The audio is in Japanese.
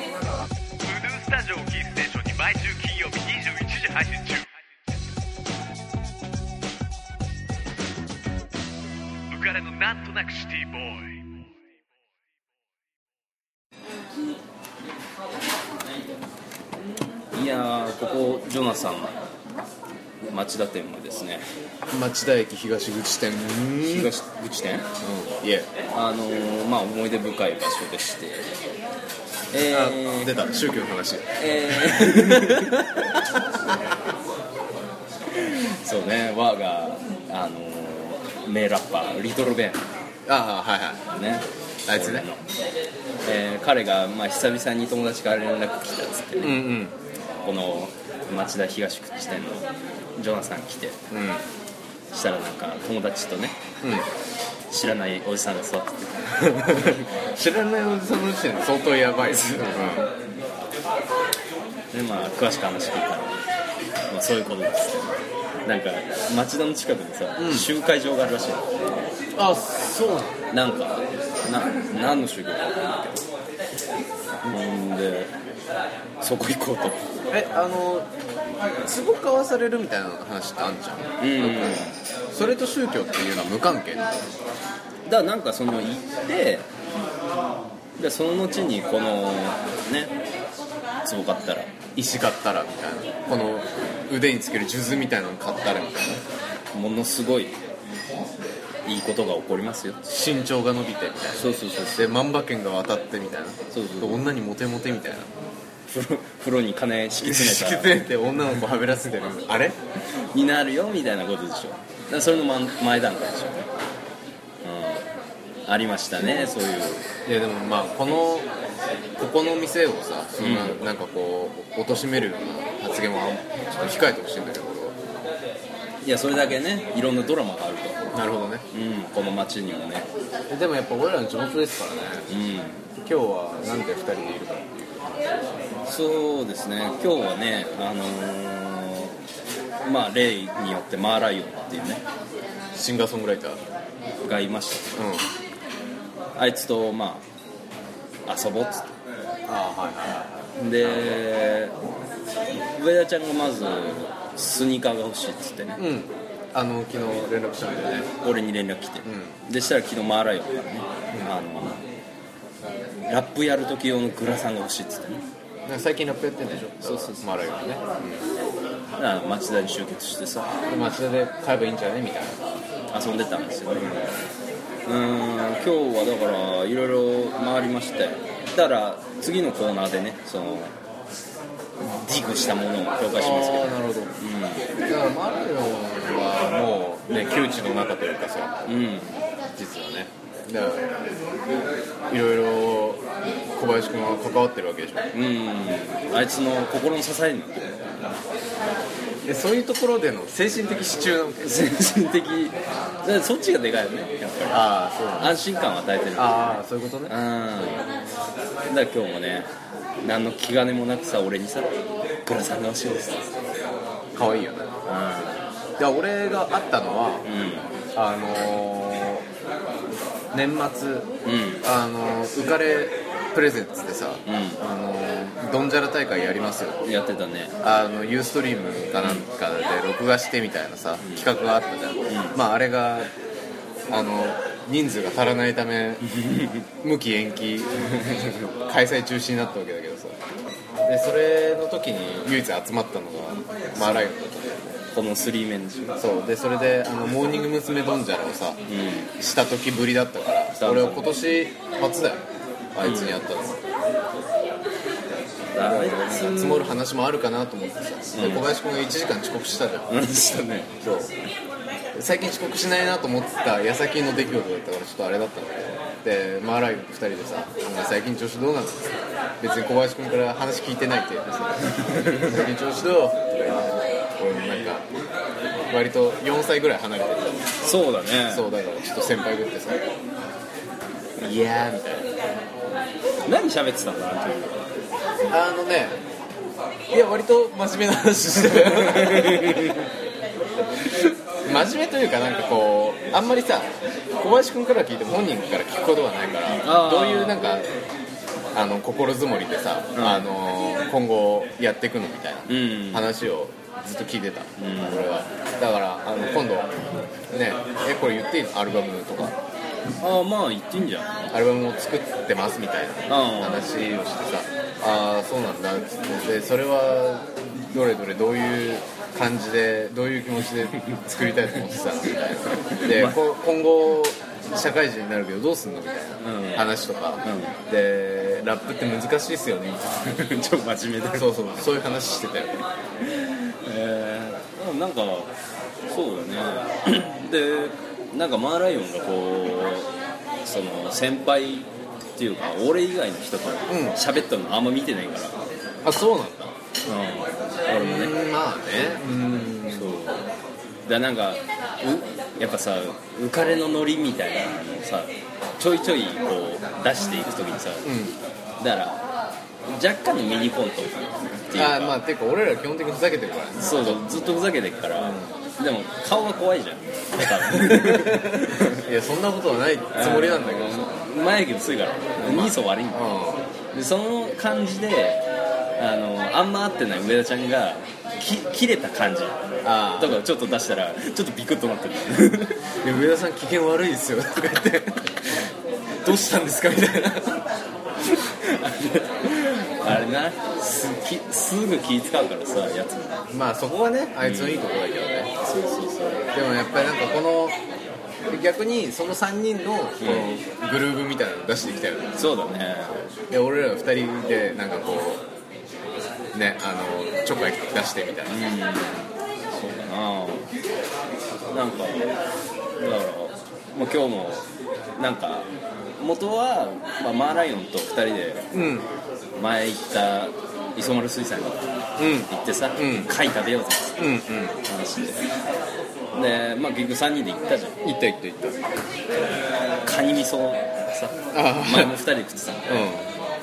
スタジオをキーステーションに毎週金曜日21時配信中浮かれのなんとなくシティボーイいやーここジョナサン町田店もですね町田駅東口店うーん東口店うんイエイあのーまあ思い出深い場所でしてえあー出た宗教の話えーそうね我があのー名ラッパーリトルベンああはいはいねあいつね俺のえー彼が、まあ、久々に友達から連絡来たっつってね、うんうんこの町田東口店のジョナさん来てうんしたらなんか友達とね知らないおじさんが座っててうん知らないおじさんの時点で相当やばいです、うでまあ詳しく話聞いたら、まあ、そういうことですけどなんか町田の近くでさ、集会場があるらしいのん、あそうなのなんかな何の集会か分かんないけどほんでそこ行こうとえあの壺買わされるみたいな話ってあんじゃんうんそれと宗教っていうのは無関係なのだからなんかその行ってでその後にこのね壺買ったら石買ったらみたいなこの腕につける数珠みたいなの買ったらみたいなものすごいいいことが起こりますよ身長が伸びてみたいなそうそうそうで万馬券が渡ってみたいなそうそうで女にモテモテみたいな風呂風呂に金敷き敷き詰め たら詰めて女の子はべらせてるあれになるよみたいなことでしょだからそれの前前段階でしょうね、うん、ありましたねそういういやでもまあこのここの店をさそんな,、、うんなんかこう貶めるような発言はちょっと控えてほしいんだけど俺いやそれだけねいろんなドラマがあると、はなるほどねうん、この街にもね、でもやっぱ俺らの地元ですからねうん、今日はなんで2人でいるかっていうそうですね今日はねあのーまあ例によってマーライオンっていうねシンガーソングライターうがいましたんあいつとまあ遊ぼうっつってああはいはで上田ちゃんがまずスニーカーが欲しいっつってねいうんあの昨日連絡したんだよね俺に連絡来て、でしたら昨日マーライオンからね、あのラップやる時用のグラサンが欲しいっつってねなんか最近ラップやってんでしょそうそうそうマライオンね、あの町田に集結してさうん、町田で買えばいいんじゃねみたいな遊んでたんですよねうーん今日はだからいろいろ回りましたよだから次のコーナーでねそのディグしたものを紹介しますけどあーなるほど、だからマライオンはもうね窮地の中というかさうん実はねだからいろいろ小林君は関わってるわけでしょうんあいつの心の支えになってる でそういうところでの精神的支柱なわけ精神的だからそっちがでかいよねやっぱりああそうなんだ安心感を与えてるああそういうことうんねだから今日もね何の気兼ねもなくさ俺にさ「グラさんが欲しいです」可愛いよねうで俺が会ったのはんあのー年末うんうんあのー浮かれプレゼンツでさ、うあのードンジャラ大会やりますよんやってたねあのユーストリームかなんかで録画してみたいなさ企画があったじゃん、まああれがあの人数が足らない ため無期延期開催中止になったわけだけどさでそれの時に唯一集まったのがマーライオンだっこのスリーメンでしょたそうでそれであのモーニング娘。ドンジャラをさうんした時ぶりだったから俺は今年初だよあいつに会ったの、あいつ積もる話もあるかなと思ってさ、で小林君が1時間遅刻したじゃんうんしたねそう最近遅刻しないなと思ってた矢先の出来事だったからちょっとあれだったんだけどでマーライオン2人でさ「お前最近調子どうなの?」って別に小林君から話聞いてないって言ってさ「最近調子どう?」とか言って俺もなんか割と4歳ぐらい離れててそうだねそうだからちょっと先輩ぶってさ「いやー」みたいな何喋ってたんだなというあのねいや割と真面目な話してたよ真面目というかなんかこうあんまりさ小林君から聞いても本人から聞くことはないからあーどういうなんかあの心づもりでさ、うんあの今後やっていくのみたいな、うん話をずっと聞いてた、ん俺はだからあの今度ねえこれ言っていいのアルバムとかああまあ言っていいんじゃんアルバムを作ってますみたいなうん話をしてさああそうなんだっつってでそれはどれどれどういう感じでどういう気持ちで作りたいと思ってたのみたいなでこ今後社会人になるけどどうすんのみたいうんな話とか、うでラップって難しいっすよねみた ちょっと真面目だいなそうそうそういう話してたよえー、でもなんかそうよね でなんかマーライオンがこうその先輩っていうか俺以外の人とん喋ったのあんま見てないから、あそうなんだ俺もねうんまあねうんそうだなんかうやっぱさ浮かれのノリみたいなのをさちょいちょいこう出していくときにさ、だから若干のミニコントっていうあかーまあていうか俺ら基本的にふざけてるからねそうそうずっとふざけてっから、でも顔が怖いじゃん いやそんなことはないつもりなんだけどさど眉毛薄いから人相悪いんだよでその感じであのあんま合ってない上田ちゃんがき切れた感じあとかをちょっと出したらちょっとビクッとなってるで上田さん機嫌悪いですよとか言ってどうしたんですかみたいなあれなすきすぐ気使うからさやつもまあそこはねあいつのいいとこだけどね、そうそうそうでもやっぱりなんかこの逆にその3人のこのグルーブみたいなの出してきたよねそうだねで俺ら2人でなんかこうねあのちょっかい出してみたいな、そうだななんかだからもう今日もなんか元は、まあ、マーライオンと2人でうん前行った磯丸水産にうん行ってさ、うん貝食べようぜうんうんって話してでまあ結局3人で行ったじゃんいったいったいったカニ味噌をさあ前も2人で食ってたんで